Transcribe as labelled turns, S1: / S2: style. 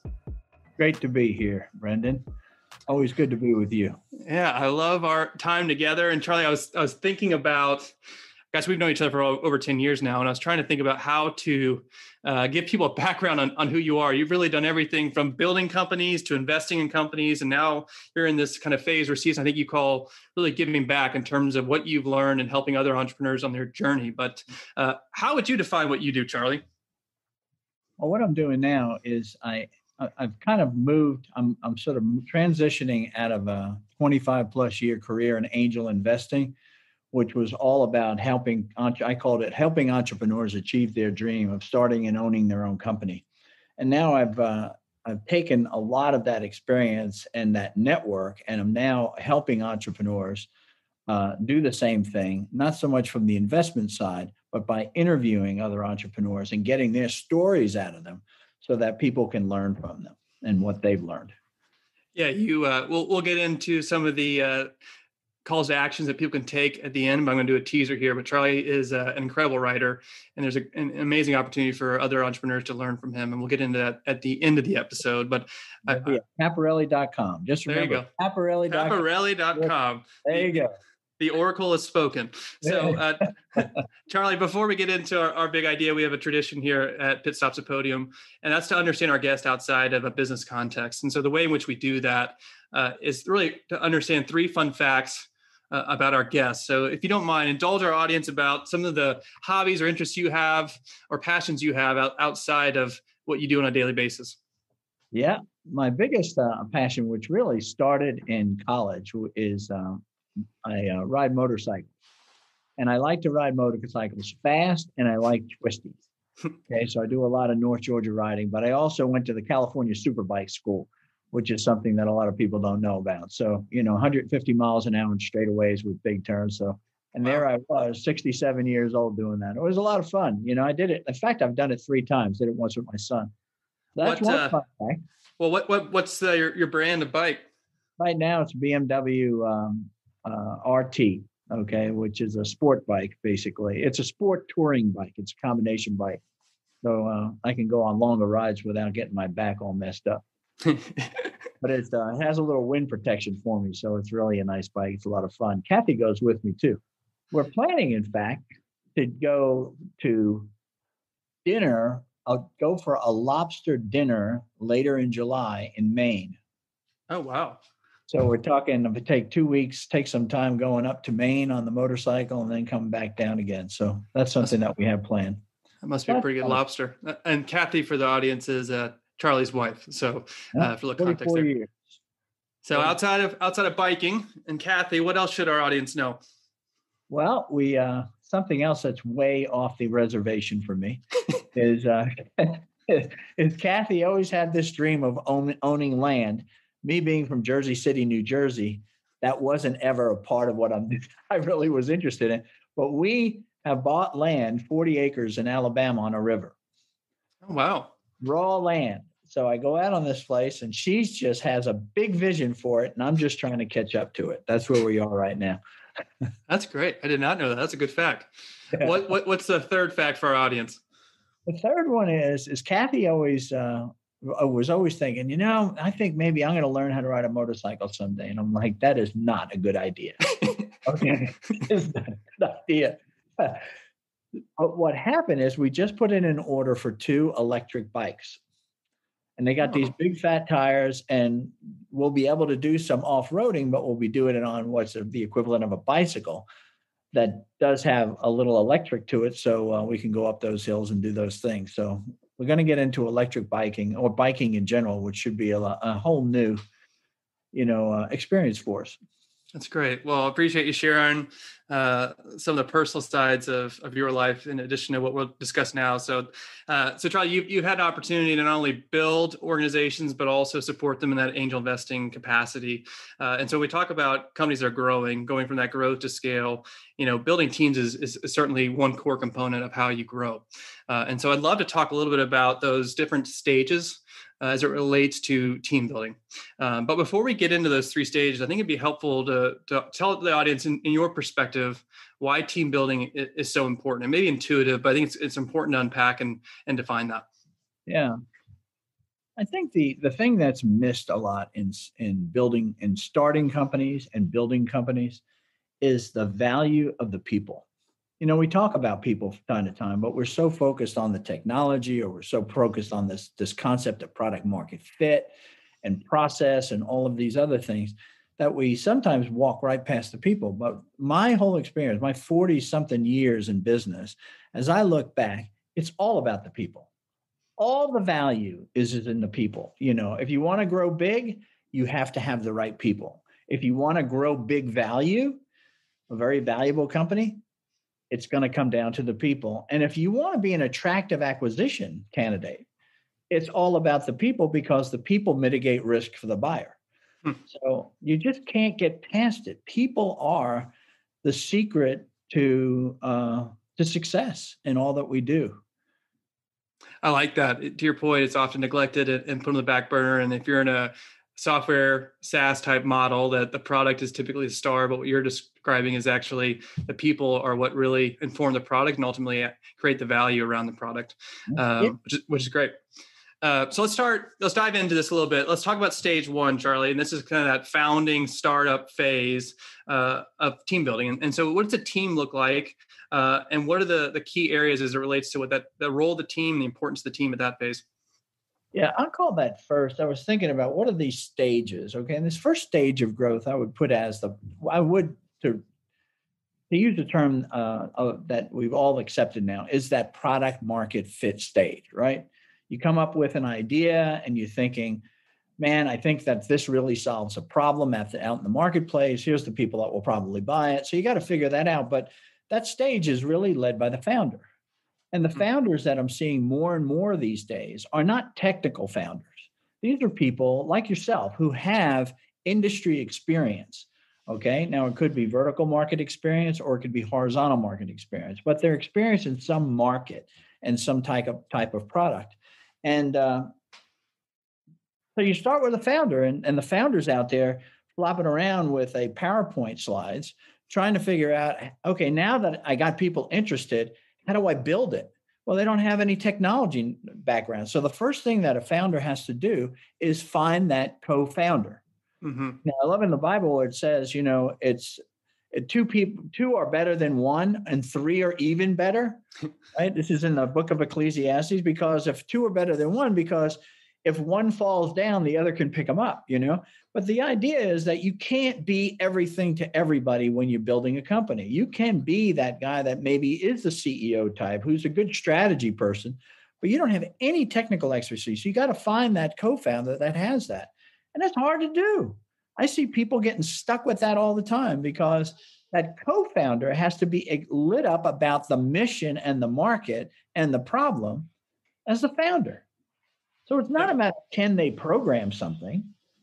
S1: Great to be here, Brendan. Always good to be with you.
S2: Yeah, I love our time together. And Charlie, I was I was thinking about guys, we've known each other for over 10 years now. And I was trying to think about how to uh, give people a background on, on who you are. You've really done everything from building companies to investing in companies. And now you're in this kind of phase or season I think you call really giving back in terms of what you've learned and helping other entrepreneurs on their journey. But uh, how would you define what you do, Charlie?
S1: Well, what I'm doing now is I I've kind of moved. I'm I'm sort of transitioning out of a 25 plus year career in angel investing which was all about helping, I called it helping entrepreneurs achieve their dream of starting and owning their own company. And now I've, uh, I've taken a lot of that experience and that network, and I'm now helping entrepreneurs uh, do the same thing, not so much from the investment side, but by interviewing other entrepreneurs and getting their stories out of them so that people can learn from them and what they've learned.
S2: Yeah, you. Uh, we'll we'll get into some of the uh, calls to actions that people can take at the end. But I'm going to do a teaser here. But Charlie is uh, an incredible writer, and there's a, an amazing opportunity for other entrepreneurs to learn from him. And we'll get into that at the end of the episode. But
S1: uh, yeah, Paparelli.com. Just remember,
S2: there you go. Paparelli.com.
S1: There you go.
S2: The oracle has spoken. So, uh, Charlie, before we get into our, our, big idea, we have a tradition here at Pit Stops at Podium, and that's to understand our guest outside of a business context. And so, the way in which we do that uh, is really to understand three fun facts uh, about our guests. So, if you don't mind, indulge our audience about some of the hobbies or interests you have or passions you have out, outside of what you do on a daily basis.
S1: Yeah, my biggest uh, passion, which really started in college, is uh, I uh, ride motorcycles. And I like to ride motorcycles fast and I like twisties. Okay, so I do a lot of North Georgia riding, but I also went to the California Superbike School, which is something that a lot of people don't know about. So, you know, 150 miles an hour in straightaways with big turns. So, and there I was, 67 years old doing that. It was a lot of fun. You know, I did it. In fact, I've done it three times. Did it once with my son.
S2: That's what, one uh, fun. Well, what what what's uh, your your brand of bike?
S1: Right now, it's BMW um, uh, RT. Okay, which is a sport bike basically. It's a sport touring bike. It's a combination bike, so uh, I can go on longer rides without getting my back all messed up. but it uh, has a little wind protection for me, so it's really a nice bike. It's a lot of fun. Kathy goes with me too. We're planning, in fact, to go to dinner. I'll go for a lobster dinner later in July in Maine.
S2: Oh wow!
S1: So we're talking if it take two weeks, take some time going up to Maine on the motorcycle, and then come back down again. So that's something that we have planned.
S2: That must be a pretty good lobster. And Kathy, for the audience, is uh, Charlie's wife. So uh, for the context there. Years. So outside of outside of biking and Kathy, what else should our audience know?
S1: Well, we uh, something else that's way off the reservation for me is uh, is Kathy always had this dream of own, owning land. Me being from Jersey City, New Jersey, that wasn't ever a part of what I'm I really was interested in. But we have bought land, 40 acres in Alabama on a river.
S2: Oh, wow
S1: raw land. So I go out on this place and she just has a big vision for it. And I'm just trying to catch up to it. That's where we are right now.
S2: That's great. I did not know that. That's a good fact. Yeah. What, what, what's the third fact for our audience?
S1: The third one is, is Kathy always, uh, was always thinking, you know, I think maybe I'm going to learn how to ride a motorcycle someday. And I'm like, that is not a good idea. okay. it's not a good idea. But what happened is we just put in an order for two electric bikes. And they got oh. these big fat tires, and we'll be able to do some off roading, but we'll be doing it on what's the equivalent of a bicycle that does have a little electric to it. So uh, we can go up those hills and do those things. So we're going to get into electric biking or biking in general, which should be a, a whole new, you know, uh, experience for us.
S2: That's great. Well, I appreciate you sharing uh, some of the personal sides of, of your life in addition to what we'll discuss now. So, uh, so Charlie, you, you've had an opportunity to not only build organizations, but also support them in that angel investing capacity. Uh, and so we talk about companies that are growing, going from that growth to scale, you know, building teams is, is certainly one core component of how you grow. Uh, and so I'd love to talk a little bit about those different stages uh, as it relates to team building. Um, but before we get into those three stages, I think it'd be helpful to, to tell the audience, in, in, your perspective, why team building is, is so important. And maybe intuitive, but I think it's, it's important to unpack and, and define that.
S1: Yeah. I think the the thing that's missed a lot in in building and starting companies and building companies is the value of the people you know we talk about people from time to time but we're so focused on the technology or we're so focused on this this concept of product market fit and process and all of these other things that we sometimes walk right past the people. But my whole experience my 40 something years in business as i look back it's all about the people. All the value is in the people. You know if you want to grow big you have to have the right people. If you want to grow big value a very valuable company it's going to come down to the people. And if you want to be an attractive acquisition candidate, it's all about the people because the people mitigate risk for the buyer. Hmm. So you just can't get past it. People are the secret to uh, to success in all that we do.
S2: I like that. To your point, it's often neglected and put on the back burner. And if you're in a software SaaS type model that the product is typically the star, but what you're describing is actually the people are what really inform the product and ultimately create the value around the product, um, which, is, which is great. Uh, so let's start. Let's dive into this a little bit. Let's talk about stage one, Charlie. And this is kind of that founding startup phase uh, of team building. And, and, so, what does a team look like? Uh, and what are the the key areas as it relates to what that the role of the team, the importance of the team at that phase?
S1: Yeah, I'll call that first. I was thinking about what are these stages? Okay. And this first stage of growth, I would put as the, I would to, to use the term uh, that we've all accepted now, is that product market fit stage, right? You come up with an idea and you're thinking, man, I think that this really solves a problem out, the, out in the marketplace. Here's the people that will probably buy it. So you got to figure that out. But that stage is really led by the founder and the mm. founders that I'm seeing more and more these days are not technical founders. These are people like yourself who have industry experience. Okay. Now it could be vertical market experience or it could be horizontal market experience, but they're experienced in some market and some type of type of product. And uh, so you start with a founder, and, and the founders out there flopping around with a PowerPoint slides, trying to figure out, okay, now that I got people interested, how do I build it? Well, they don't have any technology background. So the first thing that a founder has to do is find that co-founder. Mm-hmm. Now, I love in the Bible where it says, you know, it's two people, two are better than one, and three are even better. right? This is in the book of Ecclesiastes because if two are better than one, because if one falls down, the other can pick them up, you know? But the idea is that you can't be everything to everybody when you're building a company. You can be that guy that maybe is the CEO type who's a good strategy person, but you don't have any technical expertise. You got to find that co founder that has that. And that's hard to do. I see people getting stuck with that all the time because that co founder has to be lit up about the mission and the market and the problem as the founder. So it's not about can they program something?